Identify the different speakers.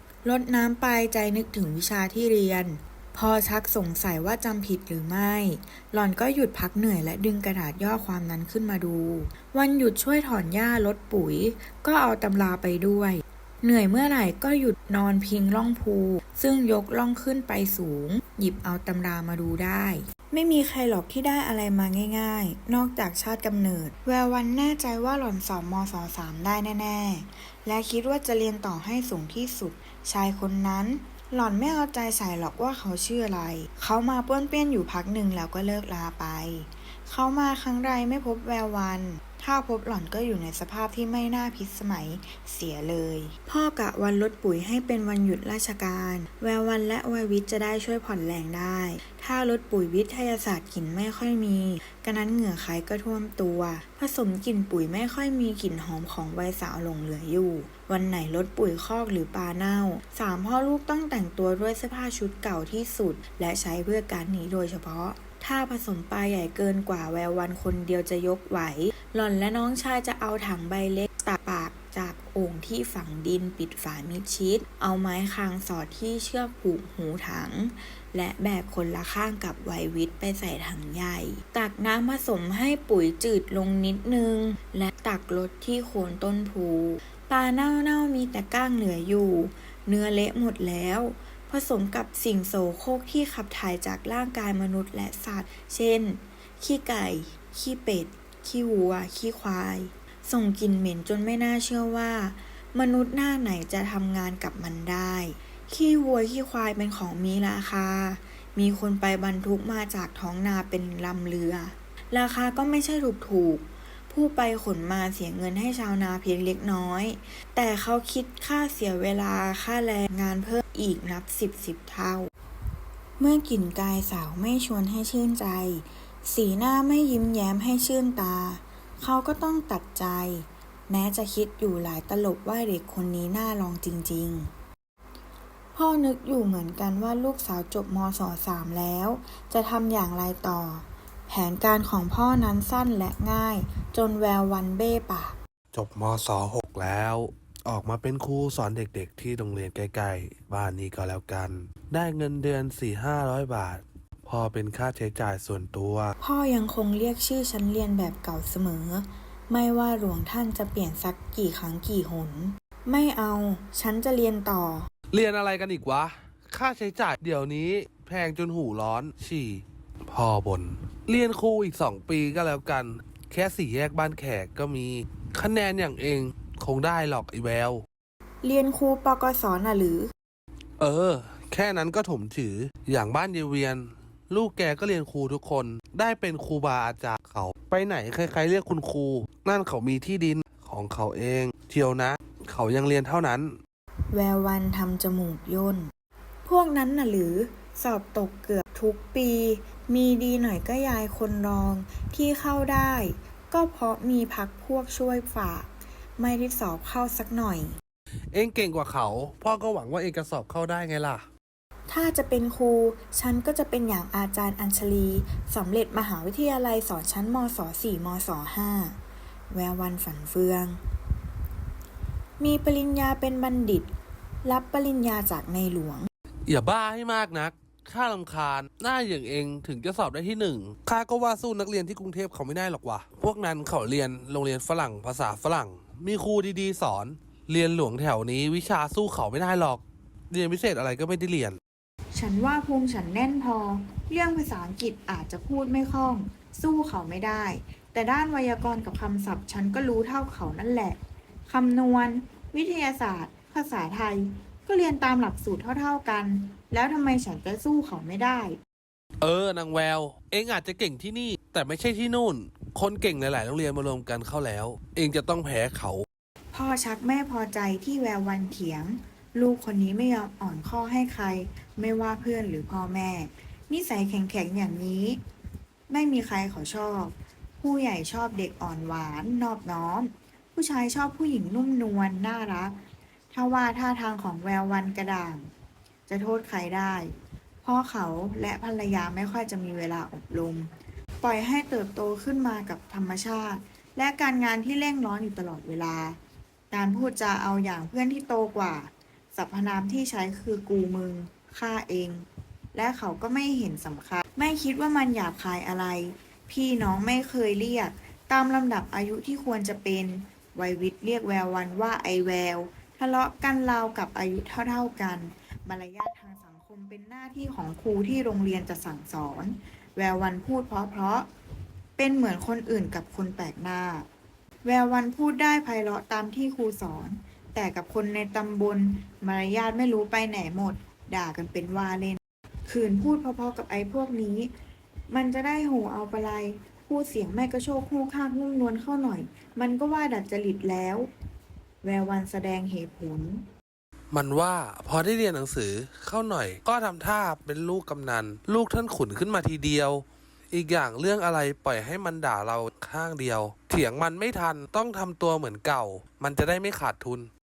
Speaker 1: รดน้ำไปใจนึกถึงวิชาที่เรียน พอชักสงสัยว่าจำผิดหรือไม่ หล่อนก็หยุดพักเหนื่อยและดึงกระดาษย่อความนั้นขึ้นมาดู วันหยุดช่วยถอนหญ้าลดปุ๋ย ก็เอาตำราไปด้วย เหนื่อยเมื่อไหร่ก็หยุดนอนพิงล่องภู ซึ่งยกล่องขึ้นไปสูง หยิบเอาตำรามาดูได้ ไม่มีใครหรอกที่ได้อะไรมาง่าย ๆ นอกจากชาติกำเนิด แวววันแน่ใจว่าหล่อนสอบมศสามได้แน่ๆ และคิดว่าจะเรียนต่อให้สูงที่สุด ชายคนนั้น หล่อนไม่เอาใจใส่หรอกว่าเขาชื่ออะไร เขามาป้วนเปี้ยนอยู่พักหนึ่งแล้วก็เลิกลาไป เขามาครั้งใดไม่พบแวววัน ถ้าพบหล่อนก็อยู่ในสภาพที่ไม่น่าพิสมัยเสียเลย พ่อกะวันลดปุ๋ยให้เป็นวันหยุดราชการ แวววันและวัยวิทย์จะได้ช่วยผ่อนแรงได้ ถ้าลดปุ๋ยวิทยาศาสตร์กลิ่นไม่ค่อยมี กระนั้นเหงื่อใครก็ท่วมตัว ผสมกลิ่นปุ๋ยไม่ค่อยมีกลิ่นหอมของวัยสาวหลงเหลืออยู่ วันไหนลดปุ๋ยคอกหรือปลาเน่าสามพ่อลูกต้องแต่งตัวด้วยเสื้อผ้าชุดเก่าที่สุด และใช้เพื่อการนี้โดยเฉพาะ ถ้าผสมปลาใหญ่เกินกว่าแวววันคนเดียวจะยกไหว หล่อนและน้องชายจะเอาถังใบเล็กตักปากจากโอ่งที่ฝังดินปิดฝามิดชิด เอาไม้คางสอดที่เชือกผูกหูถัง และแบกคนละข้างกับไววิทไปใส่ถังใหญ่ ตักน้ำผสมให้ปุ๋ยจืดลงนิดนึง และตักลดที่โคนต้นพูปลาเน่าๆมีแต่ก้างเหลืออยู่ เนื้อเละหมดแล้ว ผสมกับสิ่งโสโครกที่ขับถ่ายจากร่างกายมนุษย์และสัตว์ เช่น ขี้ไก่ ขี้เป็ด ขี้วัว ขี้ควาย ส่งกลิ่นเหม็นจนไม่น่าเชื่อว่า มนุษย์หน้าไหนจะทำงานกับมันได้ ขี้วัว ขี้ควายเป็นของมีราคา มีคนไปบรรทุกมาจากท้องนาเป็นลำเรือ ราคาก็ไม่ใช่ถูกถูกๆผู้ไปขนมาเสียเงินให้ชาวนาเพียงเล็กน้อย แต่เขาคิดค่าเสียเวลาค่าแรงงานเพิ่ม อีกนับสิบสิบเท่า เมื่อกลิ่นกายสาวไม่ชวนให้ชื่นใจ สีหน้าไม่ยิ้มแย้มให้ชื่นตา เขาก็ต้องตัดใจ แม้จะคิดอยู่หลายตลบว่าเด็กคนนี้น่าลองจริง ๆพ่อนึกอยู่เหมือนกันว่าลูกสาวจบมศสามแล้ว จะทำอย่างไรต่อ แผนการของพ่อนั้นสั้นและง่าย จนแวววันเบ้ปาก
Speaker 2: จบมศ6แล้ว ออกมาเป็นครูสอนเด็กๆ ที่โรงเรียนใกล้ๆ บ้านนี้ก็แล้วกัน ได้เงินเดือน 4-500 บาท พอเป็นค่าใช้จ่ายส่วนตัว
Speaker 1: พ่อยังคงเรียกชื่อฉันเรียนแบบเก่าเสมอ ไม่ว่าหลวงท่านจะเปลี่ยนสักกี่ครั้งกี่หน ไม่เอา ฉันจะเรียนต่อ
Speaker 2: เรียนอะไรกันอีกวะ ค่าใช้จ่ายเดี๋ยวนี้แพงจนหูร้อน ฉี่พ่อบน เรียนครูอีกสองปีก็แล้วกัน แค่สี่แยกบ้านแขกก็มี คะแนนอย่างเอง คงได้หรอกไอแวว
Speaker 1: เรียนครูปกศน่ะหรือ
Speaker 2: เออ แค่นั้นก็ถมถือ อย่างบ้านเยเวียน ลูกแกก็เรียนครูทุกคน ได้เป็นครูบาอาจารย์เขา ไปไหนใครๆเรียกคุณครู นั่นเขามีที่ดินของเขาเอง เที่ยวนะ เขายังเรียนเท่านั้น
Speaker 1: แวววันทำจมูกย่น พวกนั้นน่ะหรือ สอบตกเกือบทุกปี มีดีหน่อยก็ยายคนรองที่เข้าได้ ก็เพราะมีพักพวกช่วยฝาก ไม่ได้สอบเข้าสักหน่อย
Speaker 2: เองเก่งกว่าเขา พ่อก็หวังว่าเองจะสอบเข้าได้ไงล่ะ
Speaker 1: ถ้าจะเป็นครู ฉันก็จะเป็นอย่างอาจารย์อัญชลีสำเร็จมหาวิทยาลัยสอนชั้นมศ4มศ5แวววันฝันเฟือง มีปริญญาเป็นบัณฑิต รับปริญญาจากในหลวง
Speaker 2: อย่าบ้าให้มากนักข้าลำคาญหน้าอย่างเองถึงจะสอบได้ที่หนึ่งข้าก็ว่าสู้นักเรียนที่กรุงเทพเขาไม่ได้หรอกวะพวกนั้นเขาเรียนโรงเรียนฝรั่งภาษาฝรั่ง มีครูดีๆ สอน เรียนหลวงแถวนี้วิชาสู้เขาไม่ได้หรอก เรียนพิเศษอะไรก็ไม่ได้เรียน
Speaker 1: ฉันว่าภูมิฉันแน่นพอ เรื่องภาษาอังกฤษอาจจะพูดไม่คล่อง สู้เขาไม่ได้ แต่ด้านไวยากรณ์กับคำศัพท์ ฉันก็รู้เท่าเขานั่นแหละคำนวณ วิทยาศาสตร์ ภาษาไทย ก็เรียนตามหลักสูตรเท่าๆกัน แล้วทำไมฉันจะสู้เขาไม่ได้
Speaker 2: เออนางแวว เองอาจจะเก่งที่นี่ แต่ไม่ใช่ที่นู่น คนเก่งหลาย ๆ โรงเรียนมารวมกันเข้าแล้ว เองจะต้องแพ้เขา
Speaker 1: พ่อชักแม่พอใจที่แวววันเถียง ลูกคนนี้ไม่ยอมอ่อนข้อให้ใคร ไม่ว่าเพื่อนหรือพ่อแม่ นิสัยแข็งๆอย่างนี้ ไม่มีใครเขาชอบ ผู้ใหญ่ชอบเด็กอ่อนหวานนอบน้อม ผู้ชายชอบผู้หญิงนุ่มนวลน่ารัก ถ้าว่าท่าทางของแวววันกระด่าง จะโทษใครได้ พ่อเขาและภรรยาไม่ค่อยจะมีเวลาอบรม ปล่อยให้เติบโตขึ้นมากับธรรมชาติ และการงานที่เร่งร้อนอยู่ตลอดเวลา การพูดจาเอาอย่างเพื่อนที่โตกว่า สรรพนามที่ใช้คือกูมึงข้าเอง และเขาก็ไม่เห็นสำคัญ ไม่คิดว่ามันหยาบคายอะไร พี่น้องไม่เคยเรียก ตามลำดับอายุที่ควรจะเป็นวัยวิทย์เรียกแวววันว่าไอแวว ทะเลาะกันราวกับอายุเท่าๆกัน มารยาททางสังคมเป็นหน้าที่ของครูที่โรงเรียนจะสั่งสอน แวววันพูดเพราะๆเป็นเหมือนคนอื่นกับคนแปลกหน้า แวววันพูดได้ไพเราะตามที่ครูสอน แต่กับคนในตำบลมารยาทไม่รู้ไปไหนหมด ด่ากันเป็นว่าเล่นขืนพูดเพอๆกับไอ้พวกนี้ มันจะได้หูเอาไปไรพูดเสียงแม่กระโชกหู้ข้างนุ่มนวลเข้าหน่อย มันก็ว่าดัดจริตแล้ว แวววันแสดงเหตุผล
Speaker 2: มันว่าพอได้เรียนหนังสือเข้าหน่อย ก็ทำท่าเป็นลูกกำนัน ลูกท่านขุนขึ้นมาทีเดียว อีกอย่างเรื่องอะไรปล่อยให้มันด่าเราข้างเดียว เถียงมันไม่ทันต้องทำตัวเหมือนเก่า มันจะได้ไม่ขาดทุน